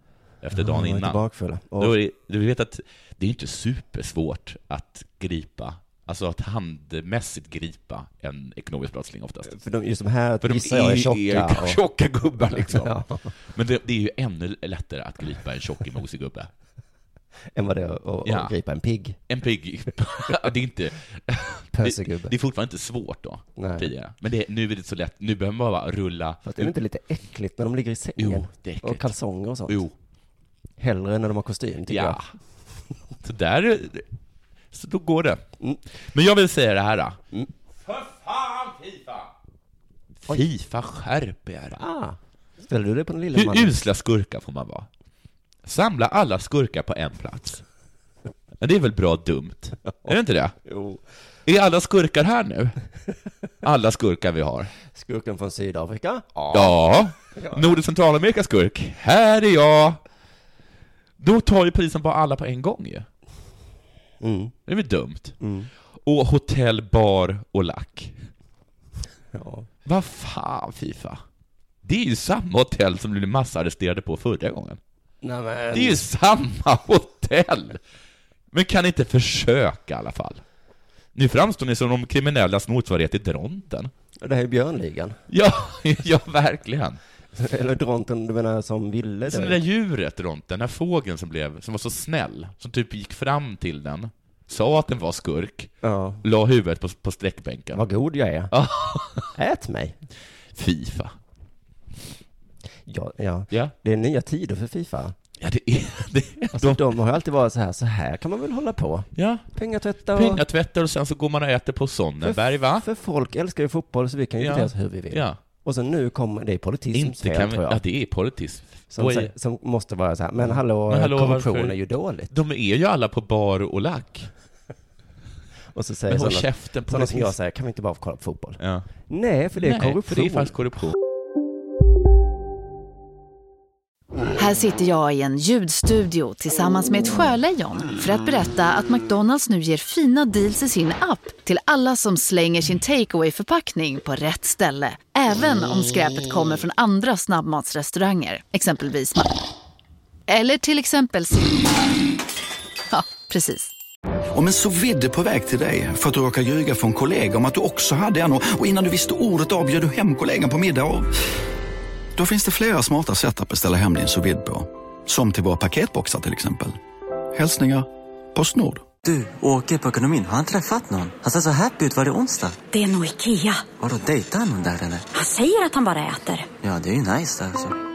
efter dagen De var inte innan. bakfulla. Och Då är, det- du vet att det är inte supersvårt att gripa Alltså att handmässigt gripa en ekonomisk brottsling oftast. För de, just de här För de gissar jag är, är tjocka. är och- tjocka gubbar liksom. Ja, Men det, det är ju ännu lättare att gripa en tjock emosig gubbe. än vad det är att- att Ja. att gripa en pigg En pigg... det är inte... pösegubbe. Det är fortfarande inte svårt då, Nej. tidigare. Men det, nu är det så lätt. Nu behöver man bara rulla... Fast är det inte lite äckligt när de ligger i sängen? Jo, det är och äckligt. kalsonger och sånt. Jo, Hellre än när de har kostym, tycker ja. jag. Så där... Så då går det. Mm. Men jag vill säga det här då. För fan Fifa! Fifa, skärp er! Ah, ställer du dig på den lilla Hur mannen? usla skurkar får man vara? Samla alla skurkar på en plats. Men det är väl bra dumt? Är det inte det? Jo, Är alla skurkar här nu? Alla skurkar vi har. skurken från Sydafrika? Ja. Nord och Centralamerika skurk. Här är jag. Då tar ju polisen bara alla på en gång ju. Det är väl dumt? Och hotell, bar och lack. Ja. Vad fan, Fifa? Det är ju samma hotell som du blev massarresterade på förra gången. Nej, men... Det är ju samma hotell! Men kan inte försöka i alla fall. Nu framstår ni som de kriminellas motsvarighet till Dronten. Det här är björnligan. Ja, ja verkligen. Eller dronten, du menar som ville Som det dö? där djuret runt den här fågeln som blev, som var så snäll, som typ gick fram till den, sa att den var skurk, Ja. la huvudet på, på sträckbänken. Vad god jag är. Ja. Ät mig. Fifa. Ja, ja. Ja, Det är nya tider för Fifa. ja det är... Det är Alltså, de, de... har ju alltid varit så här, så här kan man väl hålla på. ja, Pengatvätta och... pengatvätter och sen så går man och äter på Sonnenberg, va? För folk älskar ju fotboll så vi kan ju Ja. bete oss hur vi vill. Ja. Och så nu kommer det är politismens Inte fel kan vi... tror jag. Ja, det är politiskt. som, Oj. sä- som måste vara så här, men hallå, Men hallå, korruption varför- är ju dåligt. De är ju alla på bar och lack. Och så säger Men håll sådana, käften på sådana som jag det. säger, kan vi inte bara kolla på fotboll? Ja. Nej, för det är Nej, för korruption. det är faktiskt korruption. Här sitter jag i en ljudstudio tillsammans med ett sjölejon för att berätta att McDonalds nu ger fina deals i sin app till alla som slänger sin takeaway förpackning på rätt ställe. Även om skräpet kommer från andra snabbmatsrestauranger, exempelvis Ma- Eller till exempel Sim- Ja, precis. Om en så vidde på väg till dig för att du råkar ljuga från kollega om att du också hade en och och innan du visste ordet av bjöd du hem kollegan på middag och... Då finns det flera smarta sätt att beställa hem din sous vide på. Som till våra paketboxar till exempel. Hälsningar Postnord. Du, åker på ekonomin. Har han träffat någon? Han ser så happy ut. Var det onsdag? Det är nog Ikea. Har du dejtat någon där eller? Han säger att han bara äter. Ja, det är ju nice alltså.